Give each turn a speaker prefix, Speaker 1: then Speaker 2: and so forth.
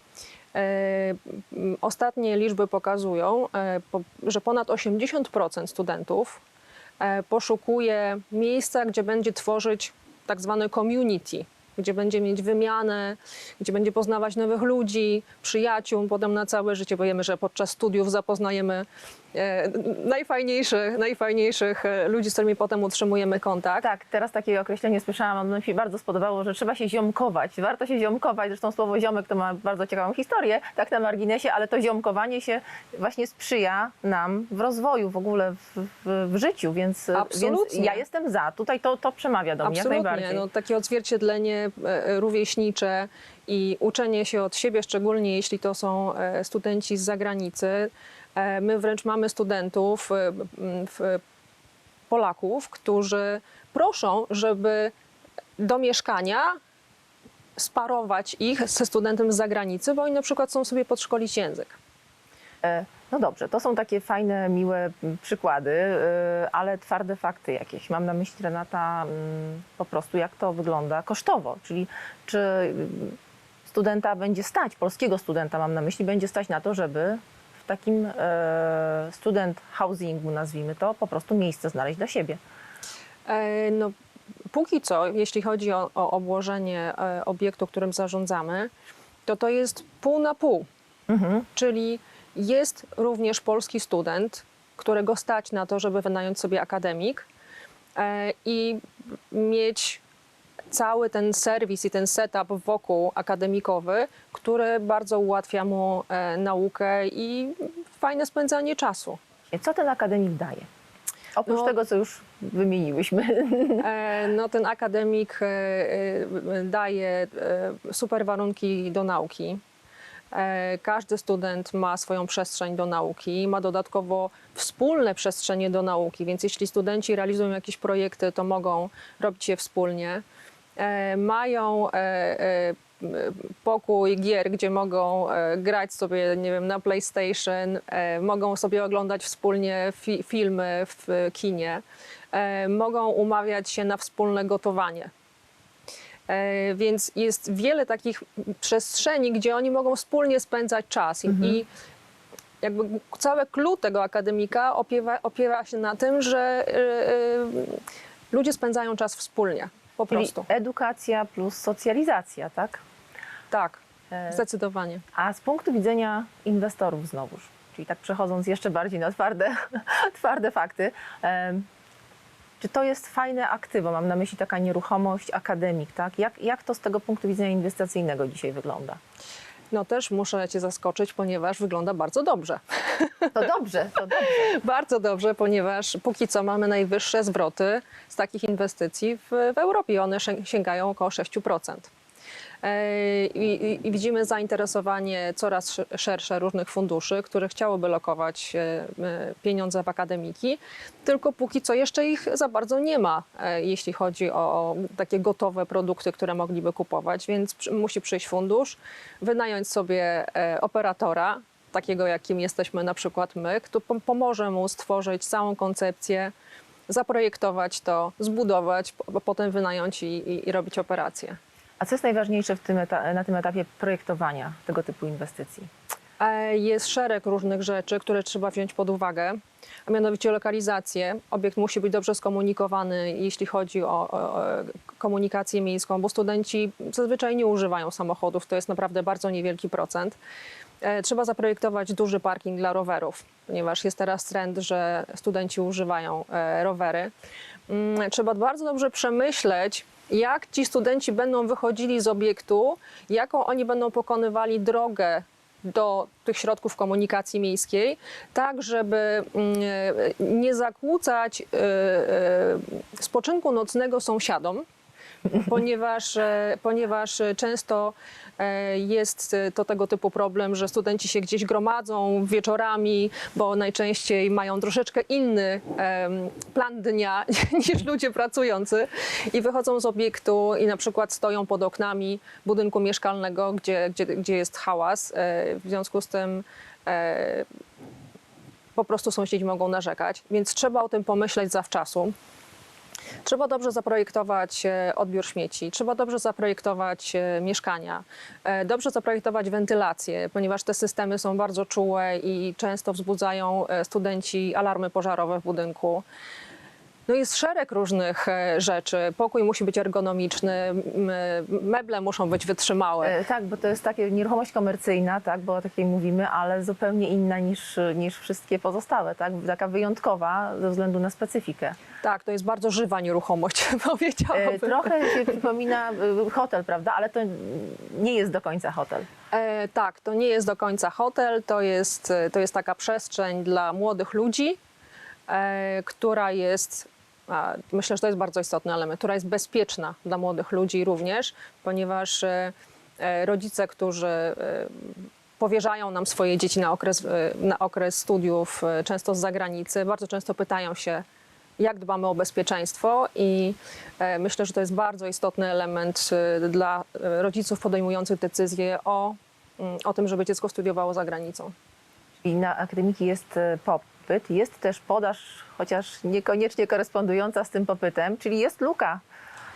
Speaker 1: E, Ostatnie liczby pokazują, e, że ponad 80% studentów e, poszukuje miejsca, gdzie będzie tworzyć tak zwane community, gdzie będzie mieć wymianę, gdzie będzie poznawać nowych ludzi, przyjaciół, potem na całe życie, wiemy, że podczas studiów zapoznajemy najfajniejszych, najfajniejszych e, ludzi, z którymi potem utrzymujemy kontakt.
Speaker 2: Tak, teraz takie określenie słyszałam, ono mi się bardzo spodobało, że trzeba się ziomkować. Warto się ziomkować, zresztą słowo ziomek to ma bardzo ciekawą historię, tak na marginesie, ale to ziomkowanie się właśnie sprzyja nam w rozwoju w ogóle w, w, w życiu, więc, więc
Speaker 1: Absolutnie.
Speaker 2: ja jestem za. Tutaj to, to przemawia do mnie jak najbardziej.
Speaker 1: No, takie odzwierciedlenie e, rówieśnicze i uczenie się od siebie, szczególnie jeśli to są e, studenci z zagranicy. E, My wręcz mamy studentów, e, Polaków, którzy proszą, żeby do mieszkania sparować ich ze studentem z zagranicy, bo oni na przykład chcą sobie podszkolić język.
Speaker 2: E, No dobrze, to są takie fajne, miłe przykłady, ale twarde fakty jakieś. Mam na myśli, Renata, po prostu jak to wygląda kosztowo, czyli czy studenta będzie stać, polskiego studenta mam na myśli, będzie stać na to, żeby takim e, student housingu, nazwijmy to, po prostu miejsce znaleźć dla siebie.
Speaker 1: E, No, póki co, jeśli chodzi o, o obłożenie e, obiektu, którym zarządzamy, to to jest pół na pół.
Speaker 2: Mhm.
Speaker 1: Czyli jest również polski student, którego stać na to, żeby wynająć sobie akademik i mieć cały ten serwis i ten setup wokół akademikowy, który bardzo ułatwia mu e, naukę i fajne spędzanie czasu.
Speaker 2: Co ten akademik daje? Oprócz
Speaker 1: No-
Speaker 2: tego, co już wymieniłyśmy.
Speaker 1: E, No, ten akademik e, daje super warunki do nauki. Każdy student ma swoją przestrzeń do nauki, ma dodatkowo wspólne przestrzenie do nauki, więc jeśli studenci realizują jakieś projekty, to mogą robić je wspólnie. E, Mają e, e, pokój gier, gdzie mogą grać sobie, nie wiem, na PlayStation, mogą sobie oglądać wspólnie fi filmy w kinie, mogą umawiać się na wspólne gotowanie. Więc jest wiele takich przestrzeni, gdzie oni mogą wspólnie spędzać czas. I- I jakby całe clue tego akademika opiewa, opiewa się na tym, że y, y, ludzie spędzają czas wspólnie. Po
Speaker 2: Czyli
Speaker 1: prostu.
Speaker 2: edukacja plus socjalizacja, tak?
Speaker 1: Tak,
Speaker 2: E,
Speaker 1: zdecydowanie.
Speaker 2: A z punktu widzenia inwestorów znowuż, czyli tak przechodząc jeszcze bardziej na twarde, twarde fakty, czy to jest fajne aktywo? Mam na myśli taka nieruchomość, akademik, tak? Jak, jak to z tego punktu widzenia inwestycyjnego dzisiaj wygląda?
Speaker 1: No też muszę Cię zaskoczyć, ponieważ wygląda bardzo dobrze.
Speaker 2: To dobrze, to dobrze.
Speaker 1: Bardzo dobrze, ponieważ póki co mamy najwyższe zwroty z takich inwestycji w, w Europie. One się- sięgają około 6%. E, I, i, widzimy zainteresowanie coraz sz- szersze różnych funduszy, które chciałyby lokować e, pieniądze w akademiki, tylko póki co jeszcze ich za bardzo nie ma, e, jeśli chodzi o, takie gotowe produkty, które mogliby kupować, więc musi przyjść fundusz, wynająć sobie operatora, takiego jakim jesteśmy na przykład my, kto pom- pomoże mu stworzyć całą koncepcję, zaprojektować to, zbudować, po, potem wynająć i, i, i robić operacje.
Speaker 2: A co jest najważniejsze tym na tym etapie projektowania tego typu inwestycji?
Speaker 1: E, Jest szereg różnych rzeczy, które trzeba wziąć pod uwagę, a mianowicie lokalizację. Obiekt musi być dobrze skomunikowany, jeśli chodzi o, o, o komunikację miejską, bo studenci zazwyczaj nie używają samochodów, to jest naprawdę bardzo niewielki procent. E, Trzeba zaprojektować duży parking dla rowerów, ponieważ jest teraz trend, że studenci używają e, rowery. Mm, Trzeba bardzo dobrze przemyśleć, jak ci studenci będą wychodzili z obiektu, jaką oni będą pokonywali drogę do tych środków komunikacji miejskiej, tak żeby mm, e, nie zakłócać e, e, spoczynku nocnego sąsiadom, ponieważ, e, ponieważ często e, jest to tego typu problem, że studenci się gdzieś gromadzą wieczorami, bo najczęściej mają troszeczkę inny plan dnia niż ludzie pracujący i wychodzą z obiektu i na przykład stoją pod oknami budynku mieszkalnego, gdzie, gdzie, gdzie jest hałas. E, W związku z tym e, po prostu sąsiedzi mogą narzekać, więc trzeba o tym pomyśleć zawczasu. Trzeba dobrze zaprojektować e, odbiór śmieci, trzeba dobrze zaprojektować e, mieszkania, e, dobrze zaprojektować wentylację, ponieważ te systemy są bardzo czułe i często wzbudzają studenci alarmy pożarowe w budynku. No jest szereg różnych e, rzeczy. Pokój musi być ergonomiczny, meble muszą być wytrzymałe.
Speaker 2: E, Tak, bo to jest takie nieruchomość komercyjna, tak, bo o takiej mówimy, ale zupełnie inna niż, niż wszystkie pozostałe, tak? Taka wyjątkowa ze względu na specyfikę.
Speaker 1: Tak, to jest bardzo żywa nieruchomość,
Speaker 2: E,
Speaker 1: powiedziałabym.
Speaker 2: Trochę się przypomina hotel, prawda? Ale to nie jest do końca hotel.
Speaker 1: E, tak, to nie jest do końca hotel, to jest, to jest taka przestrzeń dla młodych ludzi, która jest, myślę, że to jest bardzo istotny element, która jest bezpieczna dla młodych ludzi również, ponieważ e, e, rodzice, którzy e, powierzają nam swoje dzieci na okres, na okres studiów, często z zagranicy, bardzo często pytają się, jak dbamy o bezpieczeństwo i myślę, że to jest bardzo istotny element dla rodziców podejmujących decyzję o, mm, o tym, żeby dziecko studiowało za granicą.
Speaker 2: I na akademiki jest e, popyt, jest też podaż, chociaż niekoniecznie korespondująca z tym popytem, czyli jest luka.